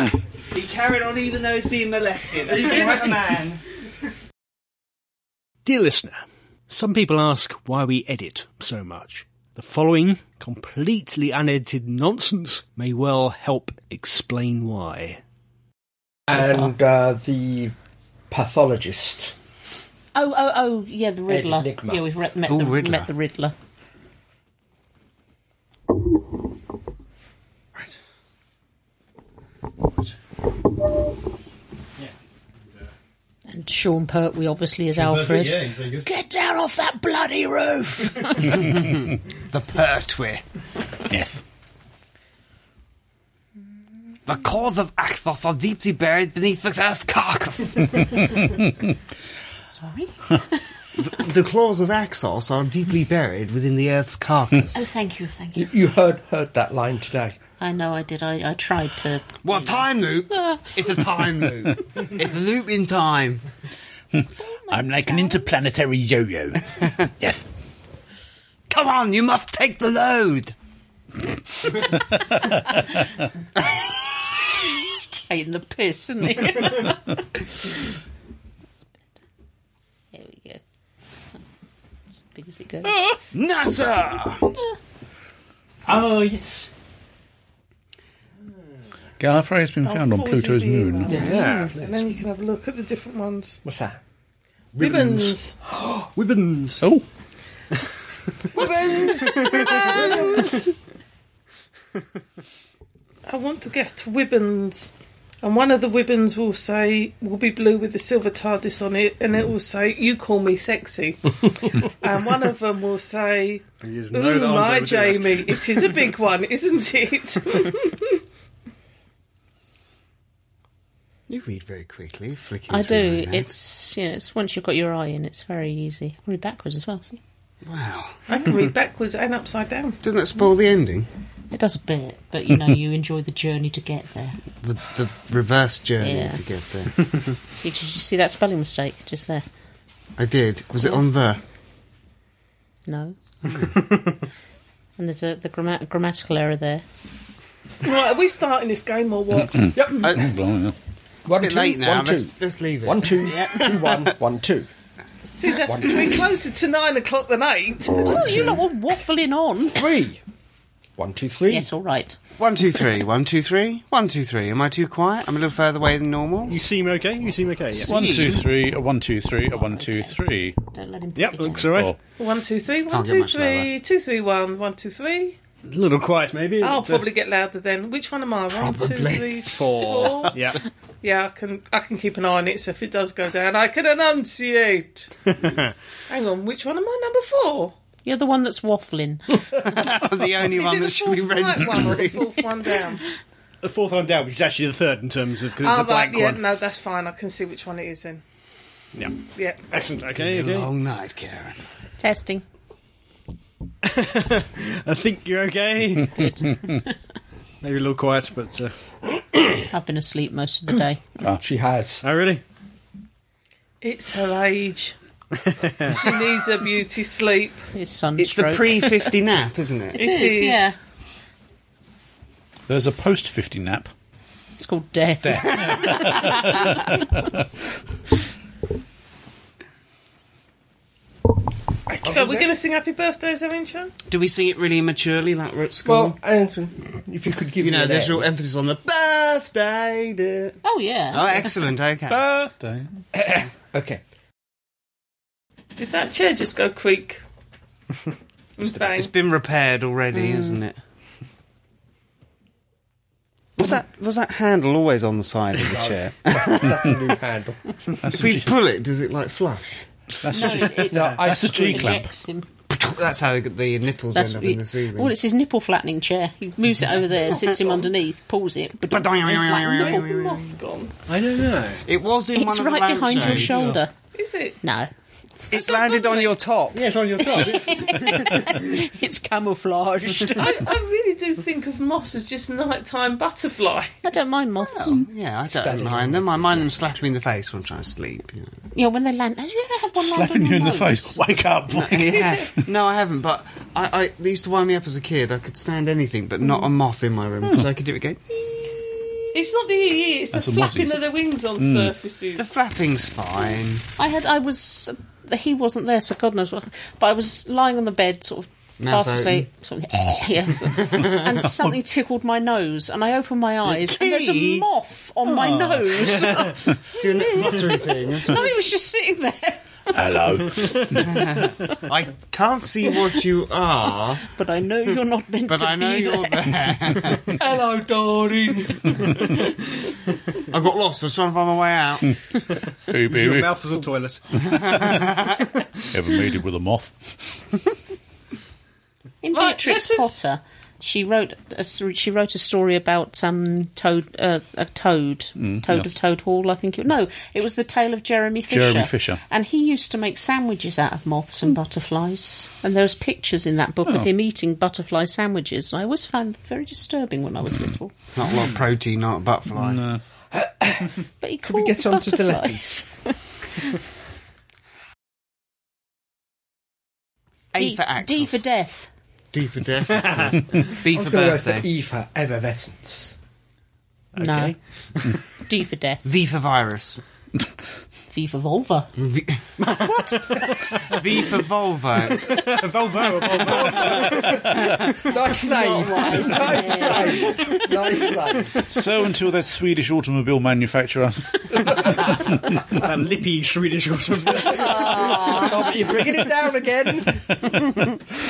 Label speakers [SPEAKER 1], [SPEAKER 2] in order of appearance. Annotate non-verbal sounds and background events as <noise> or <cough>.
[SPEAKER 1] He carried on even though he's being molested. That's a man.
[SPEAKER 2] Dear listener, some people ask why we edit so much. The following completely unedited nonsense may well help explain why.
[SPEAKER 3] And uh, the pathologist.
[SPEAKER 4] Oh, oh, oh, yeah, the Riddler.
[SPEAKER 3] Enigma.
[SPEAKER 4] Yeah, we've re- met,
[SPEAKER 1] Ooh,
[SPEAKER 4] the,
[SPEAKER 1] Riddler.
[SPEAKER 4] met the Riddler. And Sean Pertwee obviously is Alfred. Get down off that bloody roof!
[SPEAKER 1] <laughs> The Pertwee.
[SPEAKER 5] Yes.
[SPEAKER 1] The cause of Akvoth are deeply buried beneath the earth's carcass.
[SPEAKER 4] Sorry.
[SPEAKER 1] <laughs> the claws of Axos are deeply buried within the Earth's
[SPEAKER 4] Oh,
[SPEAKER 1] carcass.
[SPEAKER 4] thank you, thank you.
[SPEAKER 3] You, you heard heard that line today.
[SPEAKER 4] I know I did. I, I tried to.
[SPEAKER 1] <laughs>
[SPEAKER 4] <laughs>
[SPEAKER 1] what time loop? it's a time loop. it's a loop in time.
[SPEAKER 5] I'm like an interplanetary yo-yo. yes.
[SPEAKER 1] Come on, you must take the load.
[SPEAKER 4] Taking the piss, isn't he? there we go. As big as it goes.
[SPEAKER 1] NASA.
[SPEAKER 2] Oh, yes.
[SPEAKER 5] Gallifrey has been found on
[SPEAKER 2] Oh,
[SPEAKER 6] Forward
[SPEAKER 5] Pluto's
[SPEAKER 6] to the
[SPEAKER 5] moon.
[SPEAKER 6] email.
[SPEAKER 2] Yeah.
[SPEAKER 6] And then you can have a look at the different ones.
[SPEAKER 3] What's that?
[SPEAKER 6] Ribbons.
[SPEAKER 2] Ribbons.
[SPEAKER 5] Oh,
[SPEAKER 6] I want to get ribbons. And one of the ribbons will say, will be blue with the silver TARDIS on it, and it will say, You call me
[SPEAKER 2] <laughs>
[SPEAKER 6] sexy. and one of them will say,
[SPEAKER 2] You just know
[SPEAKER 6] Ooh,
[SPEAKER 2] that Andre
[SPEAKER 6] my
[SPEAKER 2] would do that.
[SPEAKER 6] Jamie, it is a big one, isn't
[SPEAKER 2] <laughs>
[SPEAKER 6] it?
[SPEAKER 1] You read very quickly, flicking.
[SPEAKER 4] I
[SPEAKER 1] through
[SPEAKER 4] do.
[SPEAKER 1] my notes.
[SPEAKER 4] It's yeah. It's once you've got your eye in, it's very easy. Read backwards as well. See,
[SPEAKER 1] wow.
[SPEAKER 6] I can read backwards and upside down.
[SPEAKER 1] Doesn't that spoil the ending?
[SPEAKER 4] it does a bit, but you know <laughs> you enjoy the journey to get there.
[SPEAKER 1] The the reverse journey
[SPEAKER 4] Yeah.
[SPEAKER 1] to get there.
[SPEAKER 4] See, did you see that spelling mistake just there?
[SPEAKER 1] I did. Was it on the?
[SPEAKER 4] <laughs> No. and there's a the gramma- grammatical error there.
[SPEAKER 6] Right, are we starting this game or what?
[SPEAKER 5] blimey, yeah.
[SPEAKER 3] One,
[SPEAKER 1] A Uh, bit
[SPEAKER 3] two,
[SPEAKER 1] late now.
[SPEAKER 3] one,
[SPEAKER 1] Let's,
[SPEAKER 3] two.
[SPEAKER 1] let's leave it.
[SPEAKER 3] One, two, two, one, one, two.
[SPEAKER 6] Susan, we're closer to nine o'clock than eight.
[SPEAKER 4] Oh, you lot were waffling on.
[SPEAKER 3] Three. One, two, three.
[SPEAKER 4] <laughs> yes, all right.
[SPEAKER 1] One, two, three. One, two, three. One, two, three. Am I too quiet? I'm a little further away than normal.
[SPEAKER 2] You seem okay? You seem okay, yeah.
[SPEAKER 5] One, two, three, a one, two, three, a one, two, three.
[SPEAKER 4] Don't let him. put
[SPEAKER 2] Yep,
[SPEAKER 4] you down.
[SPEAKER 2] looks alright.
[SPEAKER 5] Oh,
[SPEAKER 6] One, two, three, one,
[SPEAKER 1] Can't get
[SPEAKER 6] two,
[SPEAKER 1] much lower.
[SPEAKER 6] three, two, three, one, one, two, three.
[SPEAKER 2] A little quiet, maybe.
[SPEAKER 6] I'll
[SPEAKER 2] but, uh,
[SPEAKER 6] Oh, probably get louder then. Which one am I? One, two,
[SPEAKER 1] Probably
[SPEAKER 6] three,
[SPEAKER 2] four.
[SPEAKER 6] four.
[SPEAKER 2] Yeah.
[SPEAKER 6] Yeah, I can I can keep an eye on it. So if it does go down, I can enunciate.
[SPEAKER 1] <laughs>
[SPEAKER 6] Hang on, which one am I? Number four.
[SPEAKER 4] You're the one that's <laughs> waffling.
[SPEAKER 1] I'm the only
[SPEAKER 6] Is it
[SPEAKER 1] one
[SPEAKER 6] the
[SPEAKER 1] that should be
[SPEAKER 6] fourth right one or the
[SPEAKER 1] registering.
[SPEAKER 6] fourth
[SPEAKER 1] <laughs>
[SPEAKER 6] one down?
[SPEAKER 2] The fourth one down, which is actually the third in terms of because it's
[SPEAKER 6] Oh,
[SPEAKER 2] a blank
[SPEAKER 6] right, yeah,
[SPEAKER 2] one.
[SPEAKER 6] no, that's fine. I can see which one it is then.
[SPEAKER 2] Yeah.
[SPEAKER 6] Yeah.
[SPEAKER 2] Excellent. Okay, okay.
[SPEAKER 1] Long night, Karen.
[SPEAKER 4] Testing.
[SPEAKER 2] I think you're okay. <laughs> Maybe a little quiet, but uh,
[SPEAKER 4] I've been asleep most of the <laughs> day.
[SPEAKER 3] She has.
[SPEAKER 1] Uh,
[SPEAKER 2] oh really?
[SPEAKER 6] It's
[SPEAKER 1] <laughs>
[SPEAKER 6] her age. she needs her beauty sleep.
[SPEAKER 4] It's sunstroke.
[SPEAKER 1] It's the <laughs> pre-50 nap, isn't it?
[SPEAKER 4] It is,
[SPEAKER 6] is.
[SPEAKER 4] yeah.
[SPEAKER 5] there's a post 50 nap.
[SPEAKER 4] It's called death.
[SPEAKER 6] So we're going to sing happy birthdays, Amincha?
[SPEAKER 1] Do we sing it really immaturely, like we're at school?
[SPEAKER 3] Well, Andrew, if you could give
[SPEAKER 1] you
[SPEAKER 3] me
[SPEAKER 1] know,
[SPEAKER 3] an
[SPEAKER 1] there's
[SPEAKER 3] air.
[SPEAKER 1] real emphasis on the birthday. da-
[SPEAKER 4] Oh yeah.
[SPEAKER 1] Oh, excellent. Okay.
[SPEAKER 5] Birthday.
[SPEAKER 3] Okay.
[SPEAKER 6] Did that chair just
[SPEAKER 1] <laughs>
[SPEAKER 6] go creak? and bang.
[SPEAKER 1] It's been repaired already, isn't it? Was that was that handle always on the side of the
[SPEAKER 3] <laughs>
[SPEAKER 1] chair?
[SPEAKER 3] That's a new
[SPEAKER 1] <laughs>
[SPEAKER 3] handle.
[SPEAKER 1] if we pull it, does it like flush?
[SPEAKER 5] That's
[SPEAKER 4] No,
[SPEAKER 5] a G-
[SPEAKER 4] it,
[SPEAKER 3] No, I
[SPEAKER 5] That's a G clamp.
[SPEAKER 4] ejects him.
[SPEAKER 1] That's how the nipples
[SPEAKER 4] That's
[SPEAKER 1] end
[SPEAKER 4] what
[SPEAKER 1] up in the ceiling.
[SPEAKER 4] well, it's his nipple flattening chair. He moves it over there, sits him underneath, pulls it. But
[SPEAKER 6] Where's the moth gone?
[SPEAKER 2] I don't know.
[SPEAKER 1] It was in
[SPEAKER 4] it's
[SPEAKER 1] one of the
[SPEAKER 4] right behind your
[SPEAKER 1] lampshades.
[SPEAKER 4] shoulder.
[SPEAKER 6] Is it?
[SPEAKER 4] No,
[SPEAKER 1] It's landed on your top.
[SPEAKER 2] Yeah, it's on your top.
[SPEAKER 4] it's camouflaged.
[SPEAKER 6] I, I really do think of moss as just nighttime butterfly.
[SPEAKER 4] I don't mind moths.
[SPEAKER 1] Yeah, I don't mind them. I mind them slapping me in the face when I'm trying to sleep. You know. <laughs>
[SPEAKER 4] Yeah, when they land, have you ever had one land
[SPEAKER 5] slapping
[SPEAKER 4] on
[SPEAKER 5] you
[SPEAKER 4] your
[SPEAKER 5] in the
[SPEAKER 4] nose?
[SPEAKER 5] face. Wake up.
[SPEAKER 2] <laughs>
[SPEAKER 1] yeah. No, I haven't. But I, I they used to wind me up as a kid. I could stand anything, but not a moth in my room because I could do it again. Hmm.
[SPEAKER 6] It's not the EE, it's
[SPEAKER 5] That's a Mm.
[SPEAKER 6] the
[SPEAKER 5] moss,
[SPEAKER 6] flapping
[SPEAKER 5] isn't
[SPEAKER 6] of the wings on
[SPEAKER 1] The
[SPEAKER 6] surfaces.
[SPEAKER 1] flapping's fine.
[SPEAKER 4] I had. I was. He wasn't there, so God knows what. But I was lying on the bed, sort of
[SPEAKER 1] Mouth
[SPEAKER 4] fast asleep, sort of, <laughs> yeah,
[SPEAKER 1] <laughs>
[SPEAKER 4] and something tickled my nose, and I opened my eyes, and there's
[SPEAKER 1] key?
[SPEAKER 4] a moth on
[SPEAKER 5] Ah.
[SPEAKER 4] my nose. <laughs> no,
[SPEAKER 1] <laughs> Doing that fluttery thing.
[SPEAKER 4] he was just sitting there.
[SPEAKER 5] Hello.
[SPEAKER 1] I can't see what you are, <laughs>
[SPEAKER 4] But I know you're not meant
[SPEAKER 1] but
[SPEAKER 4] to
[SPEAKER 1] I know
[SPEAKER 4] be
[SPEAKER 1] you're
[SPEAKER 4] there.
[SPEAKER 1] there.
[SPEAKER 6] Hello, darling.
[SPEAKER 1] <laughs> I got lost. I was trying to find my way out.
[SPEAKER 5] Hey,
[SPEAKER 2] your
[SPEAKER 5] baby.
[SPEAKER 2] mouth is a toilet.
[SPEAKER 5] Ever made it with a moth?
[SPEAKER 4] In
[SPEAKER 6] Right,
[SPEAKER 4] Beatrix
[SPEAKER 6] let us-
[SPEAKER 4] Potter, She wrote a, she wrote a story about um, toad uh, a toad
[SPEAKER 3] Mm,
[SPEAKER 4] toad
[SPEAKER 5] yes.
[SPEAKER 4] of Toad Hall I think it no it was the tale of Jeremy Fisher
[SPEAKER 5] Jeremy Fisher.
[SPEAKER 4] and he used to make sandwiches out of moths
[SPEAKER 3] Hmm.
[SPEAKER 4] and butterflies and there's pictures in that book
[SPEAKER 3] Oh.
[SPEAKER 4] of him eating butterfly sandwiches and I always found that very disturbing when I
[SPEAKER 3] Hmm.
[SPEAKER 4] was little
[SPEAKER 1] Not
[SPEAKER 3] <gasps>
[SPEAKER 1] a lot of protein, not a butterfly.
[SPEAKER 4] but he
[SPEAKER 3] Could we
[SPEAKER 4] called
[SPEAKER 3] get on to the
[SPEAKER 4] butterflies.
[SPEAKER 1] A for
[SPEAKER 4] D, D
[SPEAKER 1] axles.
[SPEAKER 4] for death
[SPEAKER 1] D
[SPEAKER 3] <laughs>
[SPEAKER 1] for <laughs> death. B
[SPEAKER 3] I was
[SPEAKER 1] for
[SPEAKER 3] going to go for
[SPEAKER 1] birthday.
[SPEAKER 3] E for
[SPEAKER 1] <laughs>
[SPEAKER 3] effervescence.
[SPEAKER 4] no <laughs> D for death
[SPEAKER 1] V for virus.
[SPEAKER 4] V for vulva
[SPEAKER 3] <laughs>
[SPEAKER 1] V- what? <laughs> V for Volvo.
[SPEAKER 3] Nice save. nice save.
[SPEAKER 1] <laughs>
[SPEAKER 3] Nice save.
[SPEAKER 5] so until that Swedish automobile manufacturer
[SPEAKER 2] That lippy Swedish or something.
[SPEAKER 3] Stop it, You're bringing it down again.